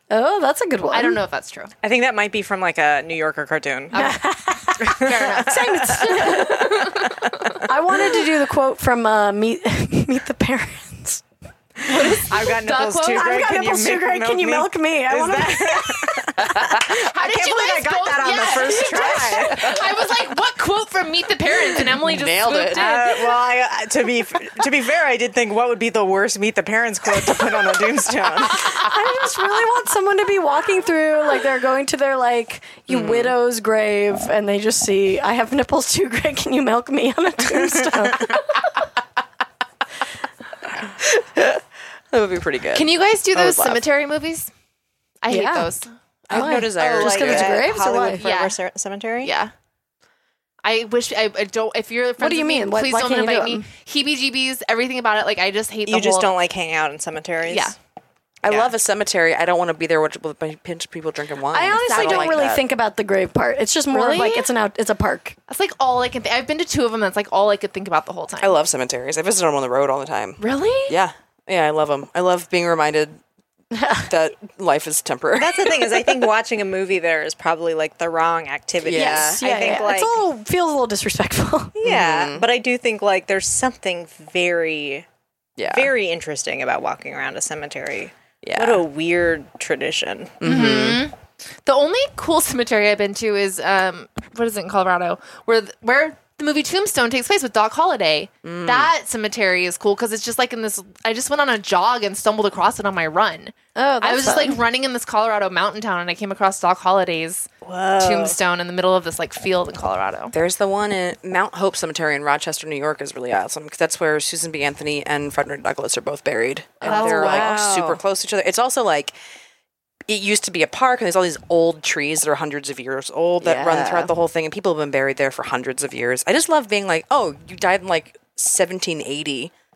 oh, that's a good one. I don't know if that's true. I think that might be from like a New Yorker cartoon. I wanted to do the quote from uh, Meet Meet the Parents. I've got nipples quote? too I've great. I've got can nipples you too great. Can you milk me? I Is want to. that- How did I can't believe I guys got both- that on Yes. the first try. I was like, "What quote from Meet the Parents?" And Emily just Nailed swooped it. in. Uh, well, I, uh, to be f- to be fair, I did think what would be the worst meet the parents quote to put on a tombstone. I just really want someone to be walking through, like they're going to their like you widow's grave, and they just see I have nipples too great. Can you milk me on a tombstone? That would be pretty good. Can you guys do would those laugh. cemetery movies? I hate Yeah. those. I have no desire. Just to do because it's it. graves or uh, Hollywood what? Forever Yeah. Cer- Cemetery. Yeah. I wish I, I don't. If you're friends do you with me, mean? Why- please why don't can't you do invite me. Heebie-jeebies, everything about it. Like I just hate. you the just whole, don't like hanging out in cemeteries. Yeah. I love a cemetery. I don't want to be there with with a bunch of people drinking wine. I honestly don't, like really that. think about the grave part. It's just more of Really? like it's an out, it's a park. That's like all I can. Th- I've been to two of them. That's like all I could think about the whole time. I love cemeteries. I visit them on the road all the time. really? Yeah, yeah, I love them. I love being reminded that life is temporary. That's the thing is, I think watching a movie there is probably like the wrong activity. Yeah. Yes, yeah, I think yeah. like it's a little feels a little disrespectful. yeah, but I do think like there's something very yeah, very interesting about walking around a cemetery. Yeah. What a weird tradition. The only cool cemetery I've been to is um, what is it in Colorado, where th- where the movie Tombstone takes place with Doc Holliday. Mm. That cemetery is cool because it's just like in this. I just went on a jog and stumbled across it on my run. Oh, I that's was just fun. like running in this Colorado mountain town and I came across Doc Holliday's tombstone in the middle of this like field in Colorado. There's the one in Mount Hope Cemetery in Rochester, New York, is really awesome because that's where Susan B. Anthony and Frederick Douglass are both buried, and Oh, they're wow. like super close to each other. It's also like it used to be a park and there's all these old trees that are hundreds of years old that run Yeah. throughout the whole thing and people have been buried there for hundreds of years. I just love being like, "Oh, you died in like 1780.